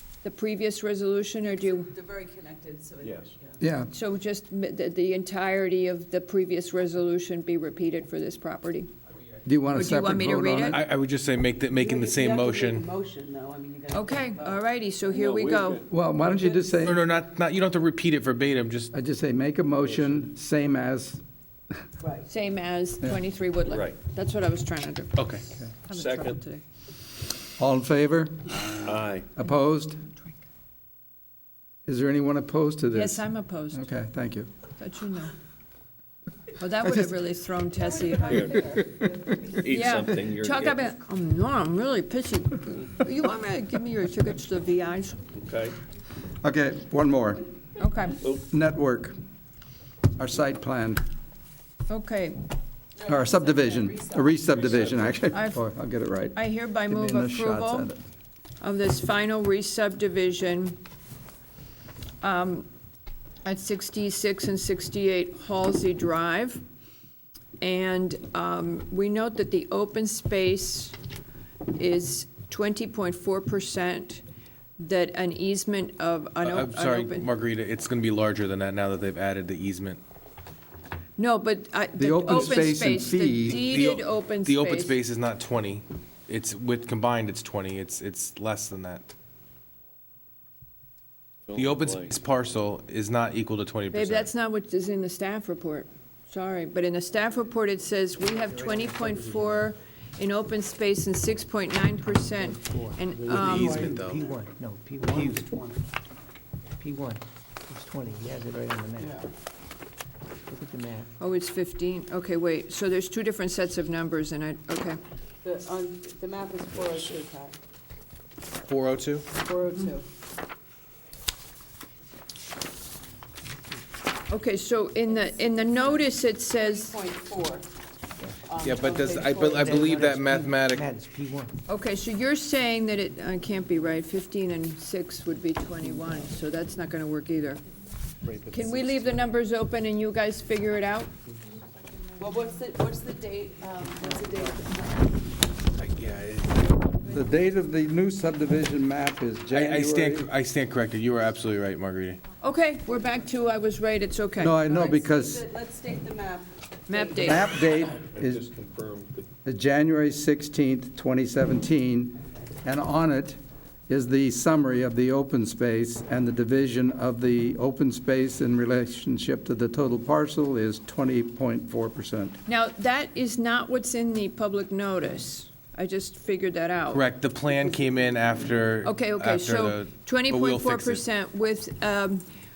the previous resolution, or do, They're very connected, so. it- Yes. yeah. Yeah, so just m- the the entirety of the previous resolution be repeated for this property? do you want Or a do you separate vote want on me it? to read it? I, I would just say make, the- making the You same have to make a motion. motion, though, I mean, you gotta. Okay, all righty, so here No, we wait a go. minute. Well, why don't you just say, No, no, not, not, you don't have to repeat it verbatim, just, I just say, make a motion, same as, Right. Same as 23 Woodland. Right. That's what I was trying to do. okay. I'm in trouble Second. today. all in favor? Aye. Opposed? Is there anyone opposed to this? Yes, I'm opposed, Okay, thank you. but you know. Well, that would have really thrown Tessie if I. Eat Yeah, something. you're Talk getting- about, um, no, I'm really pissy. You want me to give me your tickets to the VI's? Okay. Okay, one more. Okay, Network, our site plan, okay. or subdivision, a re-subdivision, actually. I've- Oh, I'll get it right. I hereby Give me move enough shots approval. at it. of this final re-subdivision um, at 66 and 68 Halsey Drive. And um, we note that the open space is 20.4%, that an easement of Uh, I- an o- I'm sorry, an open. Margarita, it's gonna be larger than that now that they've added the easement. No, but I- the open open space and space, the fee- The o- deeded open space. The open space is not twenty, it's, with, combined, it's twenty, it's, it's less than that. The open space parcel is not equal to twenty Babe, percent. that's not what is in the staff report. Sorry, but in the staff report, it says we have twenty point four in open space and six point nine percent. And, um, easement, though. P1, no, P1 was 20. P1 was 20, he has it right on the map. Look at the map. oh, it's fifteen, okay, wait, so there's two different sets of numbers and I, okay. The, on, the map is four oh two, Pat, Four oh two? four oh two. Mm-hmm. Okay, so in the, in the notice, it says, Point four. um, Yeah, but on does- page I bel- I 402. believe that That's P- mathematic- That is P1. okay, so you're saying that it, I can't be right, fifteen and six would be twenty-one, so that's not gonna work either. Can we leave the numbers open and you guys figure it out? Well, what's the, what's the date, um, what's the date? of the plan? The date of the new subdivision map is I, I January. stand, I stand corrected, you are absolutely right, Margarita. Okay, we're back to, I was right, it's okay. No, I All know, right, so because the- Let's state the map. Map date. map date is is January 16th, 2017, and on it is the summary of the open space, and the division of the open space in relationship to the total parcel is 20.4%. Now, that is not what's in the public notice. I just figured that out. Correct, the plan came in after. Okay, okay, after so the- twenty but we'll point four fix it. percent with um,